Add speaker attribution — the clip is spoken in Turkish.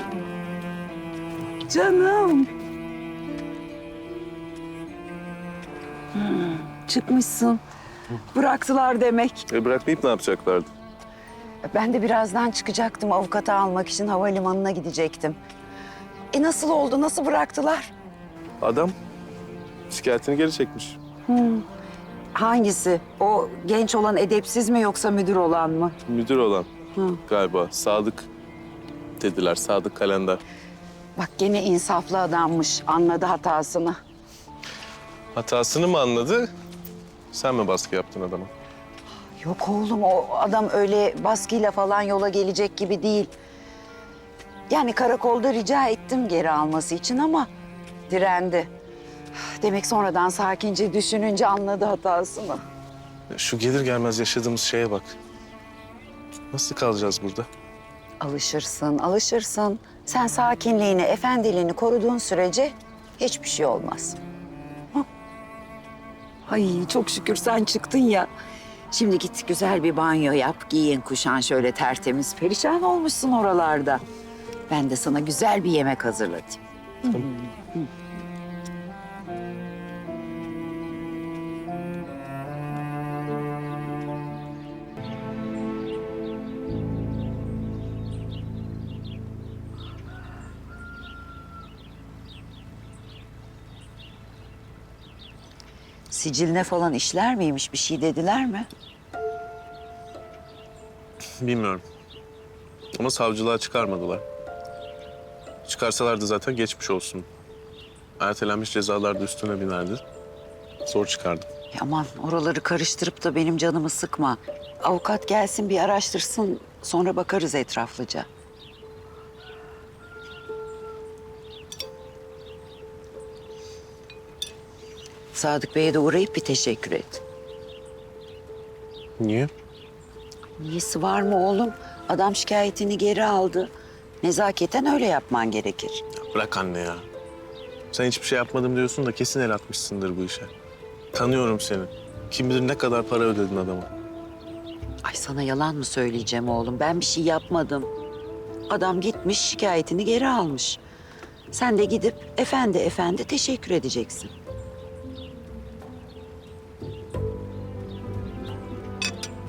Speaker 1: Canım. Hmm, çıkmışsın. Bıraktılar demek.
Speaker 2: E bırakmayıp ne yapacaklardı?
Speaker 1: Ben de birazdan çıkacaktım avukatı almak için havalimanına gidecektim. E nasıl oldu? Nasıl bıraktılar?
Speaker 2: Adam şikayetini geri çekmiş.
Speaker 1: Hangisi? O genç olan edepsiz mi yoksa müdür olan mı?
Speaker 2: Müdür olan galiba Sadık dediler. Sadık Kalender.
Speaker 1: Bak gene insaflı adammış. Anladı hatasını.
Speaker 2: Hatasını mı anladı? Sen mi baskı yaptın adama?
Speaker 1: Yok oğlum o adam öyle baskıyla falan yola gelecek gibi değil. Yani karakolda rica ettim geri alması için ama direndi. Demek sonradan sakince düşününce anladı hatasını.
Speaker 2: Şu gelir gelmez yaşadığımız şeye bak. Nasıl kalacağız burada?
Speaker 1: Alışırsın, alışırsın. Sen sakinliğini, efendiliğini koruduğun sürece hiçbir şey olmaz. Hı? Ay çok şükür sen çıktın ya. Şimdi git güzel bir banyo yap, giyin kuşan şöyle tertemiz. Perişan olmuşsun oralarda. Ben de sana güzel bir yemek hazırlatayım. Siciline falan işler miymiş, bir şey dediler mi?
Speaker 2: Bilmiyorum. Ama savcılığa çıkarmadılar. Çıkarsalardı zaten geçmiş olsun. Ertelenmiş cezalar da üstüne binerdi. Zor çıkardım.
Speaker 1: Ya aman oraları karıştırıp da benim canımı sıkma. Avukat gelsin bir araştırsın, sonra bakarız etraflıca. Sadık Bey'e de uğrayıp bir teşekkür et.
Speaker 2: Niye?
Speaker 1: Niyesi var mı oğlum? Adam şikayetini geri aldı. Nezaketen öyle yapman gerekir.
Speaker 2: Ya bırak anne ya. Sen hiçbir şey yapmadım diyorsun da kesin el atmışsındır bu işe. Tanıyorum seni. Kim bilir ne kadar para ödedin adama.
Speaker 1: Ay sana yalan mı söyleyeceğim oğlum? Ben bir şey yapmadım. Adam gitmiş şikayetini geri almış. Sen de gidip efendi efendi teşekkür edeceksin.